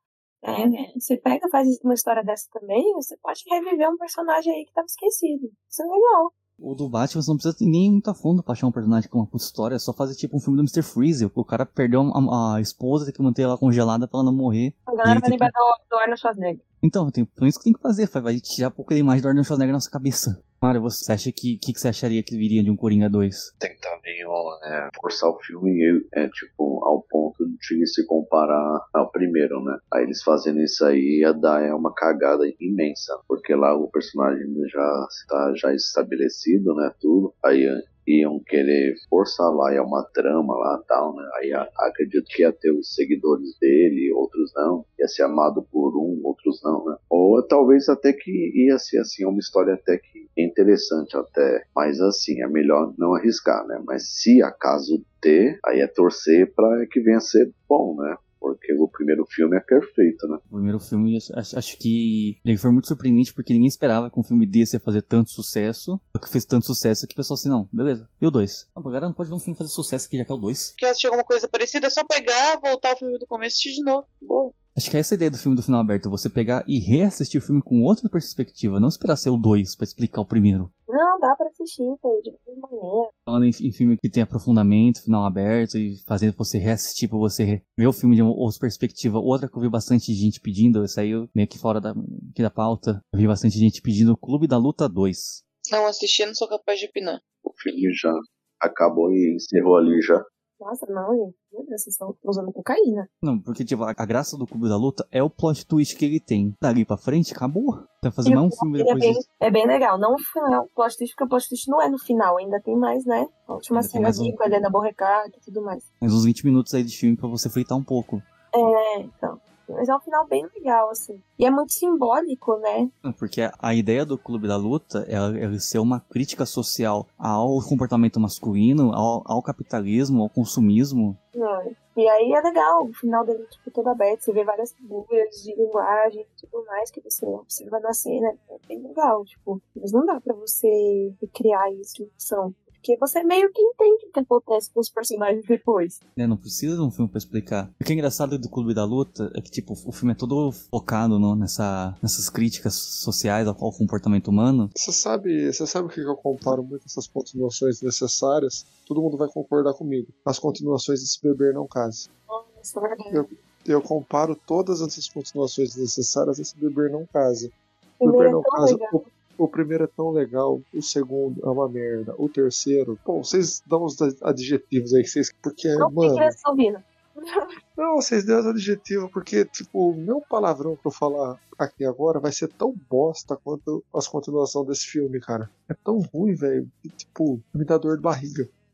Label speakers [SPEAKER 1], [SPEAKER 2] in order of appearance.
[SPEAKER 1] É, né? Você pega faz uma história dessa também, você pode reviver um personagem aí que tava esquecido. Isso é legal.
[SPEAKER 2] O do Batman, você não precisa nem ir muito a fundo pra achar um personagem com uma puta história. É só fazer tipo um filme do Mr. Freeze. O cara perdeu a, a esposa, tem que manter ela congelada pra ela não morrer.
[SPEAKER 1] A galera
[SPEAKER 2] Ele
[SPEAKER 1] vai
[SPEAKER 2] tem que-
[SPEAKER 1] lembrar do, do Arnold Schwarzenegger.
[SPEAKER 2] Então, tem, então isso que tem que fazer, vai vai tirar um pouco da imagem do Arnold Schwarzenegger na sua cabeça. Mário, você acha que... O que, que você acharia que viria de um Coringa 2?
[SPEAKER 3] tem também ó, né, forçar o filme ele é tipo ao ponto de se comparar ao primeiro, né? Aí eles fazendo isso aí ia dar é uma cagada imensa, porque lá o personagem já está já estabelecido, né? Tudo aí é, iam querer forçar lá, é uma trama lá tal, né? Aí a- acredito que ia ter os seguidores dele, outros não, ia ser amado por um, outros não, né? Ou talvez até que ia ser assim, uma história até que interessante até, mas assim, é melhor não arriscar, né? Mas se acaso ter, aí é torcer para que venha a ser bom, né? Porque o primeiro filme é perfeito, né?
[SPEAKER 2] O primeiro filme, acho- acho, acho que ele foi muito surpreendente porque ninguém esperava que um filme desse ia fazer tanto sucesso. Só que fez tanto sucesso que o pessoal assim, não, beleza. E o dois? Não, galera, não pode ver um filme fazer sucesso que já que é o dois.
[SPEAKER 4] Quer assistir alguma coisa parecida? É só pegar, voltar ao filme do começo e assistir de novo. Boa.
[SPEAKER 2] Acho que é essa a ideia do filme do final aberto, você pegar e reassistir o filme com outra perspectiva, não esperar ser o dois pra explicar o primeiro.
[SPEAKER 1] Não, dá pra assistir, foi de qualquer maneira.
[SPEAKER 2] Falando em, em filme que tem aprofundamento, final aberto e fazendo você reassistir pra você re- ver o filme de uma outra perspectiva. Outra que eu vi bastante gente pedindo, isso aí eu meio que fora da, aqui da pauta, eu vi bastante gente pedindo Clube da Luta 2.
[SPEAKER 4] Não assisti, não sou capaz de opinar.
[SPEAKER 3] O filme já acabou e encerrou ali já.
[SPEAKER 1] Nossa, não, gente. Meu Deus, vocês estão usando cocaína.
[SPEAKER 2] Não, porque tipo, a, a graça do Clube da Luta é o plot twist que ele tem. Dali pra frente, acabou. Tá fazendo mais um filme
[SPEAKER 1] Ele é,
[SPEAKER 2] depois
[SPEAKER 1] bem,
[SPEAKER 2] disso.
[SPEAKER 1] é bem legal. Não o final, o plot twist, porque o plot twist não é no final, ainda tem mais, né? A última
[SPEAKER 2] Ainda tem
[SPEAKER 1] cena
[SPEAKER 2] mais um.
[SPEAKER 1] aqui com a Helena Borrecard e tudo mais.
[SPEAKER 2] Mais uns 20 minutos aí de filme pra você fritar um pouco.
[SPEAKER 1] É, então. Mas é um final bem legal, assim. E é muito simbólico, né?
[SPEAKER 2] Não, Porque a, a ideia do Clube da Luta é ele ser uma crítica social ao comportamento masculino, ao, ao capitalismo, ao consumismo.
[SPEAKER 1] Não. E aí é legal, o final dele, tipo, todo aberto. Você vê várias figuras de linguagem e tudo mais que você observa na cena. É bem legal, tipo. Mas não dá pra você criar isso em ação. Porque você meio que entende o que acontece com os personagens depois.
[SPEAKER 2] Né, não precisa de um filme pra explicar. O que é engraçado do Clube da Luta é que, tipo, o filme é todo focado no- nessa, nessas críticas sociais ao, ao comportamento humano.
[SPEAKER 5] Você sabe, você sabe o que eu comparo muito essas continuações necessárias? Todo mundo vai concordar comigo. As continuações de Se Beber Não Case.
[SPEAKER 1] Nossa, é verdade.
[SPEAKER 5] Eu comparo todas essas continuações necessárias a Se Beber Não Case. Se
[SPEAKER 1] Primeiro
[SPEAKER 5] Beber
[SPEAKER 1] é
[SPEAKER 5] Não
[SPEAKER 1] tão
[SPEAKER 5] Case,
[SPEAKER 1] legal.
[SPEAKER 5] o, o primeiro é tão legal, o segundo é uma merda, o terceiro... Bom, vocês dão os adjetivos aí, vocês... Porque,
[SPEAKER 1] Não
[SPEAKER 5] é, mano...
[SPEAKER 1] fique resolvido.
[SPEAKER 5] Não, vocês deram esse adjetivo, porque, tipo, o meu palavrão que eu falar aqui agora vai ser tão bosta quanto as continuações desse filme, cara. É tão ruim, velho, que, tipo, me dá dor de barriga.